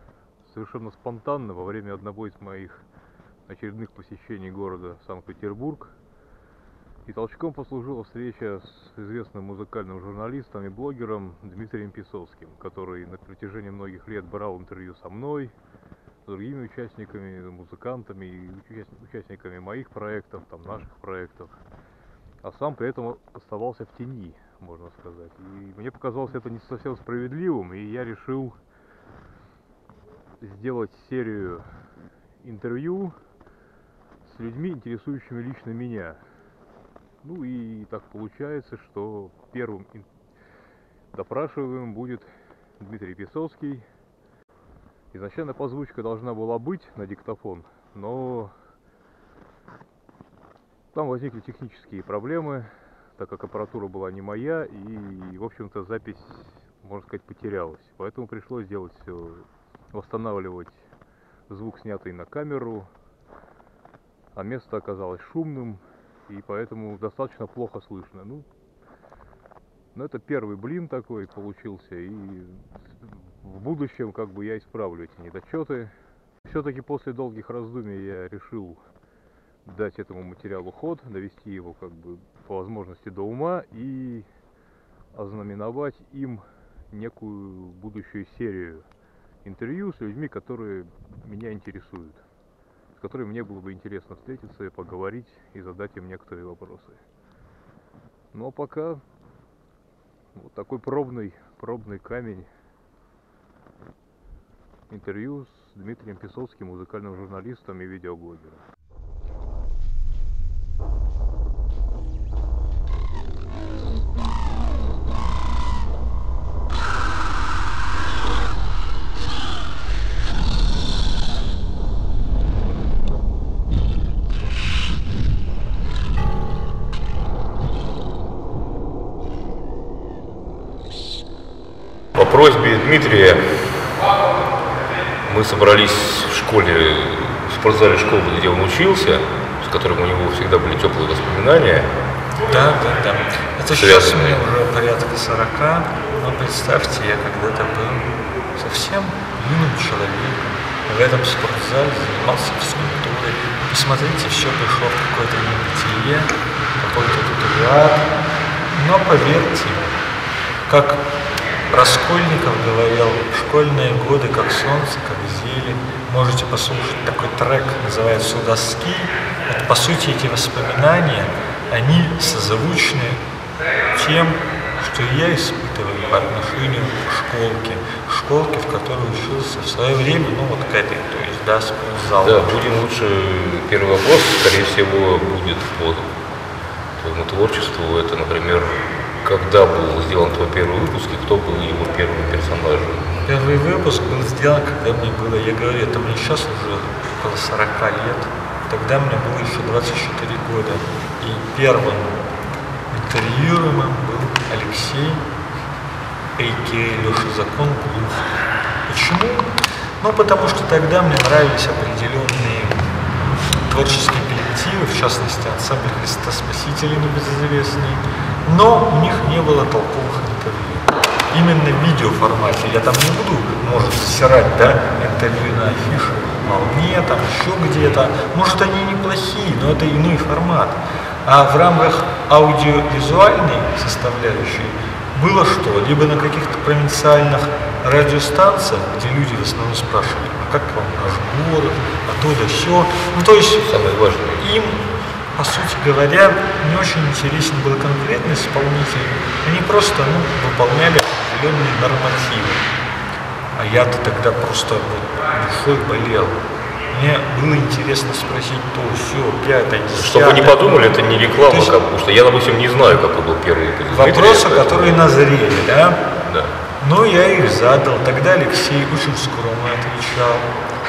совершенно спонтанно во время одного из моих очередных посещений города Санкт-Петербург. И толчком послужила встреча с известным музыкальным журналистом и блогером Дмитрием Песовским, который на протяжении многих лет брал интервью со мной, с другими участниками, музыкантами и участниками моих проектов, там, наших проектов, а сам при этом оставался в тени можно сказать. И мне показалось это не совсем справедливым, и я решил сделать серию интервью с людьми, интересующими лично меня. Ну и так получается, что первым допрашиваемым будет Дмитрий Песовский. Изначально позвучка должна была быть на диктофон, но там возникли технические проблемы, так как аппаратура была не моя, и, в общем-то, запись, можно сказать, потерялась. Поэтому пришлось делать все, восстанавливать звук, снятый на камеру, а место оказалось шумным, и поэтому достаточно плохо слышно. Ну, но это первый блин такой получился, и в будущем как бы я исправлю эти недочеты. Все-таки после долгих раздумий я решил дать этому материалу ход, довести его как бы по возможности до ума и ознаменовать им некую будущую серию интервью с людьми, которые меня интересуют, с которыми мне было бы интересно встретиться и поговорить и задать им некоторые вопросы. Но пока вот такой пробный, пробный камень интервью с Дмитрием Песовским, музыкальным журналистом и видеоблогером. Просьбе Дмитрия мы собрались в школе, в спортзале школы, где он учился, с которым у него всегда были теплые воспоминания. Да, да, да. Это связанные. сейчас мне уже порядка 40, но представьте, я когда-то был совсем юным человеком, в этом спортзале занимался физкультурой. Посмотрите, все пришло в какое-то небытие, какой-то тут ад. Но поверьте, как Раскольников говорил, школьные годы как солнце, как зелень. Можете послушать такой трек, называется «Судоски». Вот, по сути, эти воспоминания, они созвучны тем, что я испытываю по отношению к школке. Школке, в которой учился в свое время, ну вот к этой, то есть, да, спортзал. Да, будем лучше, первый вопрос, скорее всего, будет по твоему творчеству. Это, например, когда был сделан твой первый выпуск и кто был его первым персонажем? Первый выпуск был сделан, когда мне было, я говорю, это мне сейчас уже около 40 лет. Тогда мне было еще 24 года. И первым интервьюируемым был Алексей Эйкей Леша Закон Глух. Почему? Ну, потому что тогда мне нравились определенные творческие коллективы, в частности, ансамбль Христа Спасителя небезызвестный, но у них не было толковых интервью. Именно в видеоформате. Я там не буду, может, засирать, да, интервью на афише, волне, там еще где-то. Может, они неплохие, но это иной формат. А в рамках аудиовизуальной составляющей было что? Либо на каких-то провинциальных радиостанциях, где люди в основном спрашивали, а как вам наш город, а то да все. Ну, то есть Самое важное. им по сути говоря, не очень интересен был конкретный исполнитель. Они просто ну, выполняли определенные нормативы. А я-то тогда просто вот, душой болел. Мне было интересно спросить то, все, пятое, десятое. Чтобы вы не подумали, это не реклама, есть, потому что я, допустим, не знаю, какой был первый эпизод. Вопросы, Дмитрия, которые назрели, да? Да. Ну, я их задал. Тогда Алексей очень скромно отвечал.